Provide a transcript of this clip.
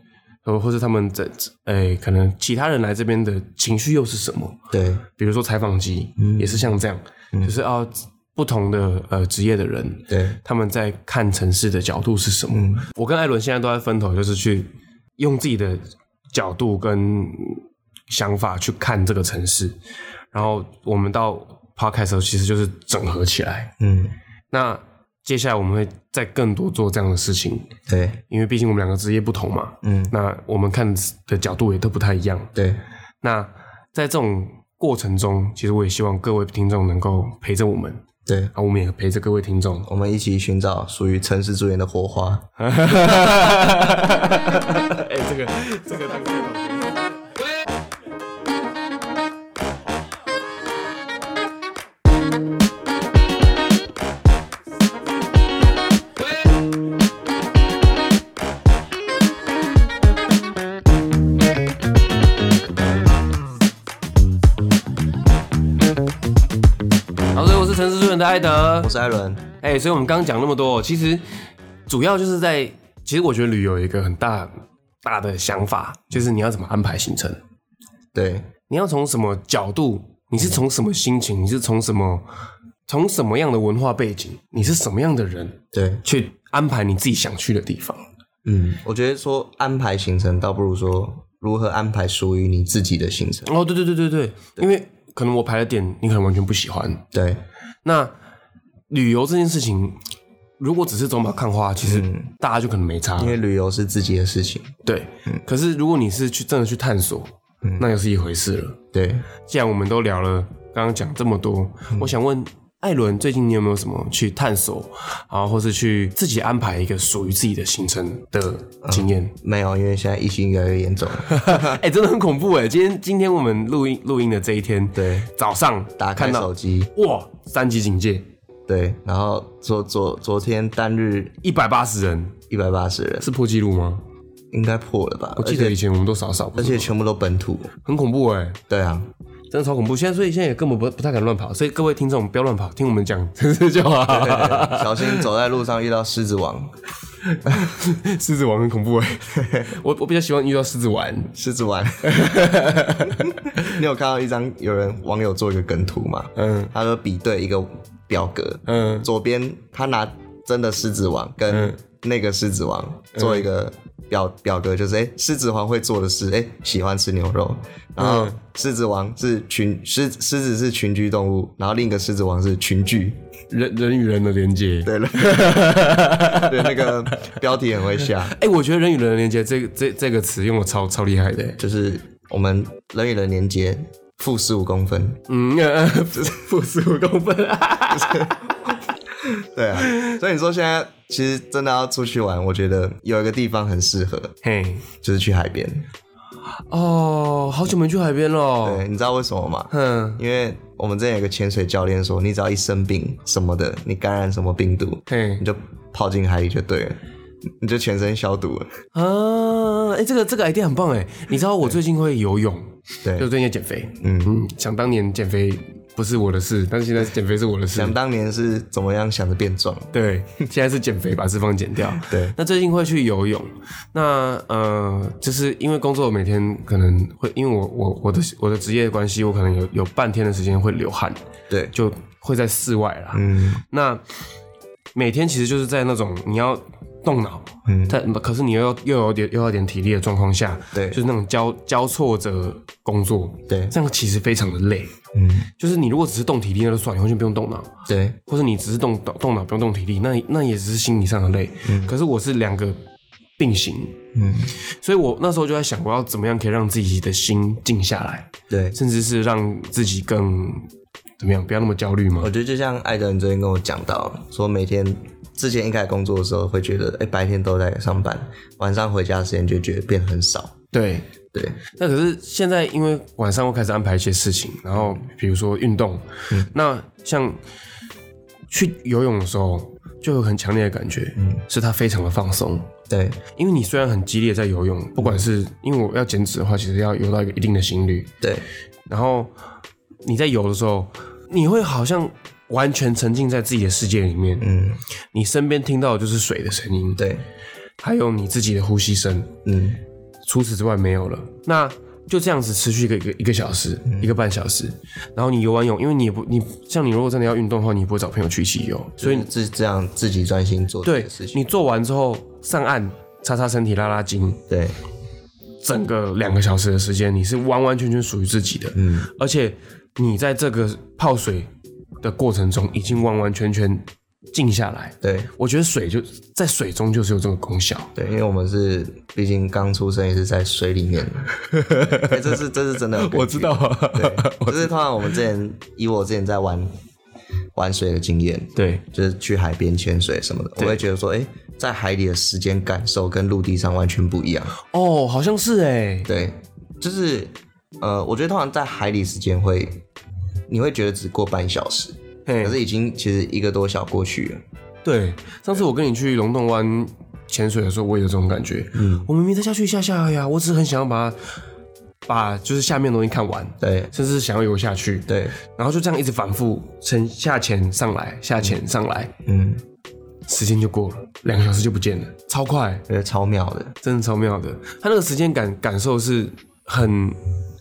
呃，或是他们在，诶、可能其他人来这边的情绪又是什么？对比如说采访集，也是像这样，就是啊，不同的呃职业的人，对他们在看城市的角度是什么？我跟艾伦现在都在分头，就是去用自己的角度跟想法去看这个城市，然后我们到 podcast 的时候，其实就是整合起来。嗯那接下来我们会再更多做这样的事情，对因为毕竟我们两个职业不同嘛，嗯那我们看的角度也都不太一样，对那在这种过程中，其实我也希望各位听众能够陪着我们，对，啊，我们也陪着各位听众。我们一起寻找属于城市资源的火 花。 哎、这个这个当开头。好，所以我是陈思润的艾德我，是艾伦，哎、所以我们刚刚讲那么多，其实主要就是在，其实我觉得旅游有一个很大大的想法，就是你要怎么安排行程，对你要从什么角度，你是从什么心情，你是从什么从什么样的文化背景，你是什么样的人对，去安排你自己想去的地方。嗯，我觉得说安排行程，倒不如说如何安排属于你自己的行程。哦，对对对对对，因为可能我排的点你可能完全不喜欢，对那旅游这件事情。如果只是走马看花，其实大家就可能没差了因为旅游是自己的事情。对，嗯可是如果你是去真的去探索，那又是一回事了。对，既然我们都聊了，刚刚讲这么多，嗯我想问艾伦，最近你有没有什么去探索，啊，或是去自己安排一个属于自己的行程的经验？没有，因为现在疫情越来越 严重。嗯哎、真的很恐怖哎！今天今天我们录音录音的这一天，对，早上打开看到手机，哇，三级警戒，对，然后昨昨昨天单日一百八十人一百八十人，是破纪录吗？应该破了吧？我记得以前我们都少少，而不是且全部都本土。很恐怖哎。对啊，真的超恐怖，现在所以现在也根本不不太敢乱跑，所以各位听众不要乱跑，听我们讲， 真是就好。哎小心走在路上遇到狮 子王。狮子王很恐怖 哎，我我比较喜欢遇到狮子丸，狮 子丸，你有看到一张有人网友做一个梗图吗？嗯，他说比对一个表格，嗯左边他拿真的狮子王跟嗯那个狮子王做一个表表格，就是哎，诶狮子王会做的事，哎，喜欢吃牛肉，然后嗯狮子王是群狮狮子是群居动物，然后另一个狮子王是 群居，人人与人的连接。对了，对那个标题很会下，哎、我觉得“人与人的连接”这个这这个词用的超超厉害的、就是我们人与人连接负十五公分，嗯， 呃负十五公分、 对啊，所以你说现在其实真的要出去玩，我觉得有一个地方很适合，嘿，就是去海边。哦，好久没去海边了。对，你知道为什么吗？嗯，因为我们之前有个潜水教练说，你只要一生病什么的，你感染什么病毒，嘿你，就泡进海里就对了，你就全身消毒了。啊，哎、这个这个 idea 很棒哎！你知道我最近会游泳，对就最近在减肥。嗯嗯，想当年减肥不是我的事，但是现在减肥是我的事。想当年是怎么样想着变壮？对， 现在是减肥，把脂肪减掉。对，那最近会去游泳，那呃，就是因为工作每天可能会，因为我我我的我的职业关系，我可能有有半天的时间会流汗，对，就会在室外啦。嗯，那每天其实就是在那种你要动脑，嗯但可是你又要又有点又有点体力的状况下，对就是那种交交错着工作，对这样其实非常的累。嗯，就是你如果只是动体力那就算，你完全不用动脑，对，或者你只是动动动脑不用动体力，那那也只是心理上的累。可是我是两个并行，嗯，所以我那时候就在想，我要怎么样可以让自己的心静下来，对。甚至是让自己更怎么样，不要那么焦虑嘛我。觉得就像艾德，你昨天跟我讲到，说每天之前一开始工作的时候，会觉得哎、诶白天都在上班，晚上回家的时间就觉得变得很少。对，对，那可是现在因为晚上会开始安排一些事情，然后比如说运动，嗯那像去游泳的时候，就有很强烈的感觉，嗯是它非常的放松。对，因为你虽然很激烈在游泳，不管是因为我要减脂的话，其实要游到一个一定的心率，对，然后你在游的时候，你会好像完全沉浸在自己的世界里面，嗯，你身边听到的就是水的声音，，对，还有你自己的呼吸声，嗯，除此之外没有了。那就这样子持续一个一个一个小时、嗯一个半小时，然后你游完泳，因为你也不你像你如果真的要运动的话，你不会找朋友去一起游，所所以以自这样自己专心做这对个事情。你做完之后上岸擦擦身体、拉拉筋，对，整个两个小时的时间，你是完完全全属于自己的，嗯，而且你在这个泡水的过程中已经完完全全静下来。对，我觉得水就在水中就是有这个功效，对，因为我们是毕竟刚出生也是在水里面的，哎这是这是真的有根据。啊，对，就是通常我们之前以我之前在玩玩水的经验，对就是去海边潜水什么的，我会觉得说，哎、在海里的时间感受跟陆地上完全不一样。哦，好像是哎、对，就是呃，我觉得通常在海里时间会，你会觉得只过半小时，嘿可是已经其实一个多小过去了。对，上次我跟你去龙洞湾潜水的时候，我也有这种感觉。嗯，我明明再下去一下下而已啊，我只是很想要把把就是下面的东西看完，对甚至是想要游下去。，对，然后就这样一直反复，沉下潜上来，下潜上来，嗯，时间就过了，两个小时就不见了，超快，觉得超妙的。真的超妙的。它那个时间感感受是很